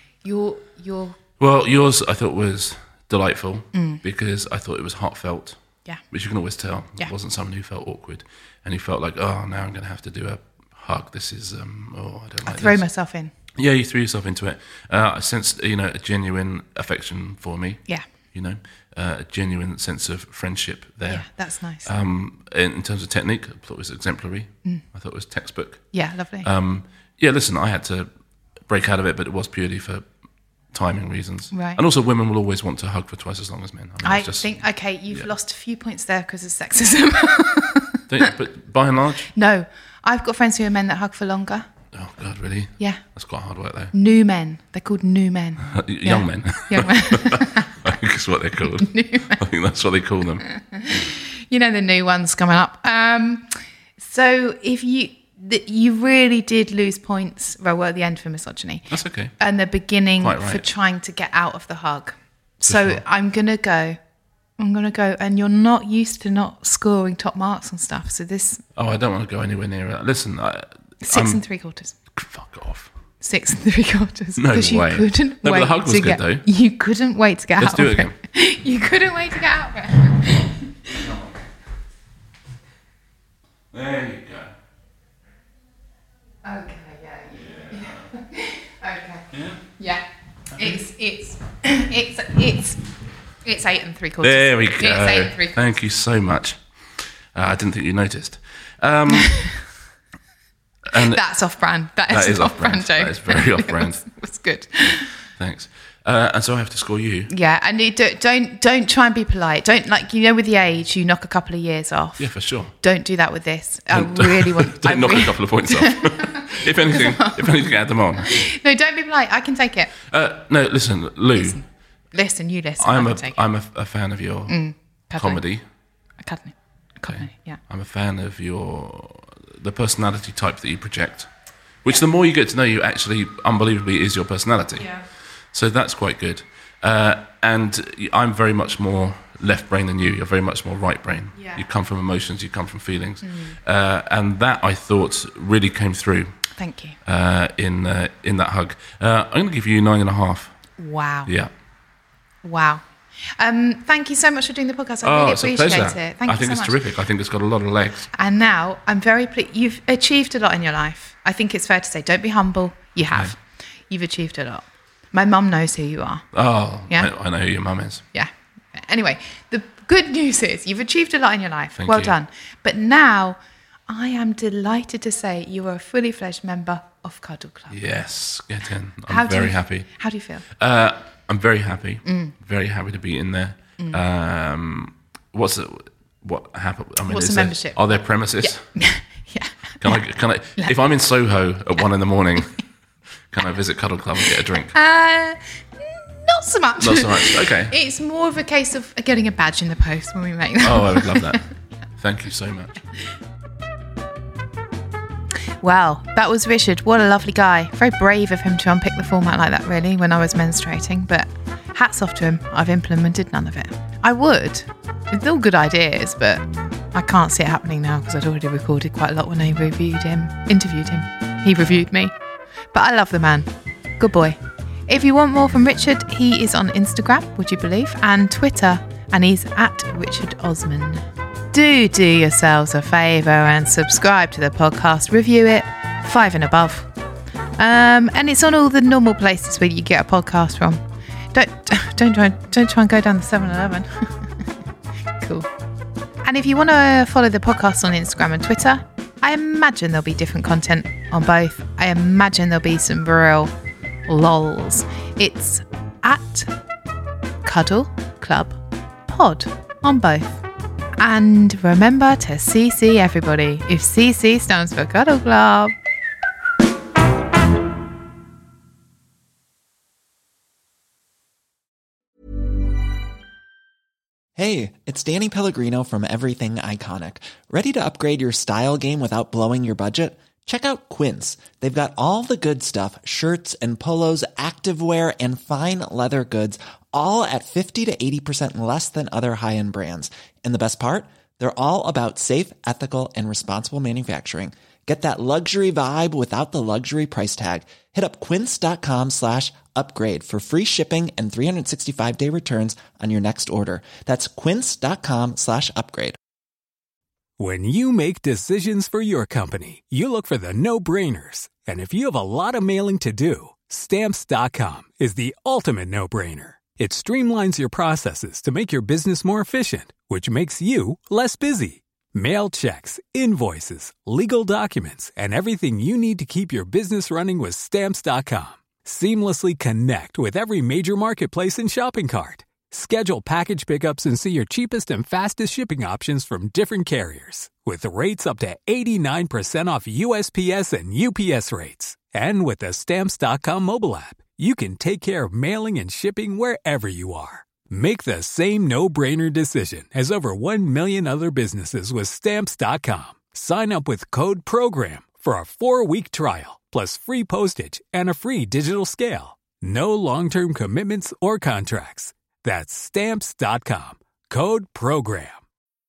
your your Well, yours I thought was delightful Mm. because I thought it was heartfelt, yeah. which you can always tell. Yeah. It wasn't someone who felt awkward and who felt like, oh, now I'm going to have to do a hug. This is, um, oh, I don't like Throw this. myself in. Yeah, you threw yourself into it. Uh, I sensed, you know, a genuine affection for me. Yeah. You know, uh, a genuine sense of friendship there. Yeah, that's nice. Um, in, in terms of technique, I thought it was exemplary. Mm. I thought it was textbook. yeah, lovely. Um, yeah, listen, I had to break out of it, but it was purely for timing reasons. Right. And also, women will always want to hug for twice as long as men. mean, I it's just- think okay, you've lost a few points there because of sexism. Don't you, but by and large, no, I've got friends who are men that hug for longer. oh god, really? Yeah, That's quite hard work, though. Uh, new men. They're called new men. Young men. Young men. I think that's what they're called. I think that's what they call them. you know the new ones coming up. Um, so if you th- you really did lose points, well, at the end for misogyny That's okay. and the beginning Quite for right. trying to get out of the hug. So sure. I'm gonna go. I'm gonna go, and you're not used to not scoring top marks and stuff. So this Oh, I don't want to go anywhere near it. Listen, I, 6 I'm- and three quarters. Fuck off. Six and three quarters. No 'Cause way. You couldn't No, but the wait hug was to good, get, though. You couldn't wait to get Let's out do of it again. it. You couldn't wait to get out of it. There you go. Okay, yeah. okay. Yeah. It's it's it's it's it's eight and three quarters. There we It's go. eight and three quarters. Thank you so much. Uh, I didn't think you noticed. Um, and That's off brand. That that is, is an off brand, off-brand. That is very off-brand. It was, it was good. thanks. Uh, and so I have to score you. Yeah, and you don't, don't don't try and be polite. Don't like you know with the age you knock a couple of years off. Yeah, for sure. Don't do that with this. I really want. Don't I knock really- a couple of points off. if anything, if anything, add them on. No, don't be polite. I can take it. Uh, no, listen, Lou. Listen, you listen. I'm I a can take Mm, it. I'm a, a fan of your Cuddling. comedy. A cuddling. A cuddling. Yeah. I'm a fan of your the personality type that you project, which the more you get to know you, actually, unbelievably, is your personality. Yeah. So that's quite good. Uh, and I'm very much more left brain than you. You're very much more right brain. Yeah. You come from emotions. You come from feelings. Mm. Uh, and that I thought really came through Thank you. uh, in uh, in that hug. Uh, I'm going to give you nine and a half. Wow. Yeah. Wow. Um, thank you so much for doing the podcast. Oh, I really appreciate it. Thank I you think so it's much. terrific. I think it's got a lot of legs. And now I'm very pleased. You've achieved a lot in your life. I think it's fair to say. Don't be humble. You have. You've achieved a lot. My mum knows who you are. Oh, Uh, Yeah. I, I know who your mum is. Yeah. Anyway, the good news is you've achieved a lot in your life. Thank well you. done. But now I am delighted to say you are a fully fledged member of Cuddle Club. Yes, get in. I'm How do very you- Mm. happy. How do you feel? Uh, I'm very happy. Very happy to be in there. Mm. Um, what's the, what happened? I mean, What's is the there- membership? Are there premises? yeah. Can I? Can I? If I'm in Soho at one in the morning, can I visit Cuddle Club and get a drink? Uh, not so much. Not so much. Okay. It's more of a case of getting a badge in the post when we make that. Oh, I would love that. Thank you so much. Well, that was Richard. What a lovely guy. Very brave of him to unpick the format like that, really, when I was menstruating, but hats off to him. I've implemented none of it. I would. It's all good ideas, but I can't see it happening now because I'd already recorded quite a lot when I reviewed him, interviewed him. He reviewed me. But I love the man. Good boy. If you want more from Richard, he is on Instagram, would you believe, and Twitter, and he's at Richard Osman. Do do yourselves a favour and subscribe to the podcast, review it, five and above. Um, and it's on all the normal places where you get a podcast from. Don't don't try don't try and go down the 7-Eleven. cool. And if you want to follow the podcast on Instagram and Twitter, I imagine there'll be different content on both. I imagine there'll be some real lols. It's at Cuddle Club Pod on both. And remember to CC everybody if CC stands for Cuddle Club. Hey, it's Danny Pellegrino from Everything Iconic. Ready to upgrade your style game without blowing your budget? Check out Quince. They've got all the good stuff shirts and polos, activewear, and fine leather goods, all at 50 to 80% less than other high end brands. And the best part? They're all about safe, ethical, and responsible manufacturing. Get that luxury vibe without the luxury price tag. Hit up quince.com slash upgrade for free shipping and 365 day returns on your next order. That's quince.com slash upgrade. When you make decisions for your company, you look for the no brainers. And if you have a lot of mailing to do, stamps.com is the ultimate no brainer. It streamlines your processes to make your business more efficient, which makes you less busy. Mail checks, invoices, legal documents, and everything you need to keep your business running with stamps.com. Seamlessly connect with every major marketplace and shopping cart. Schedule package pickups and see your cheapest and fastest shipping options from different carriers. With rates up to 89% off USPS and UPS rates. And with the Stamps.com mobile app, you can take care of mailing and shipping wherever you are. Make the same no brainer decision as over 1 million other businesses with Stamps.com. Sign up with Code Program for a four week trial, plus free postage and a free digital scale. No long term commitments or contracts. That's stamps.com. Code program.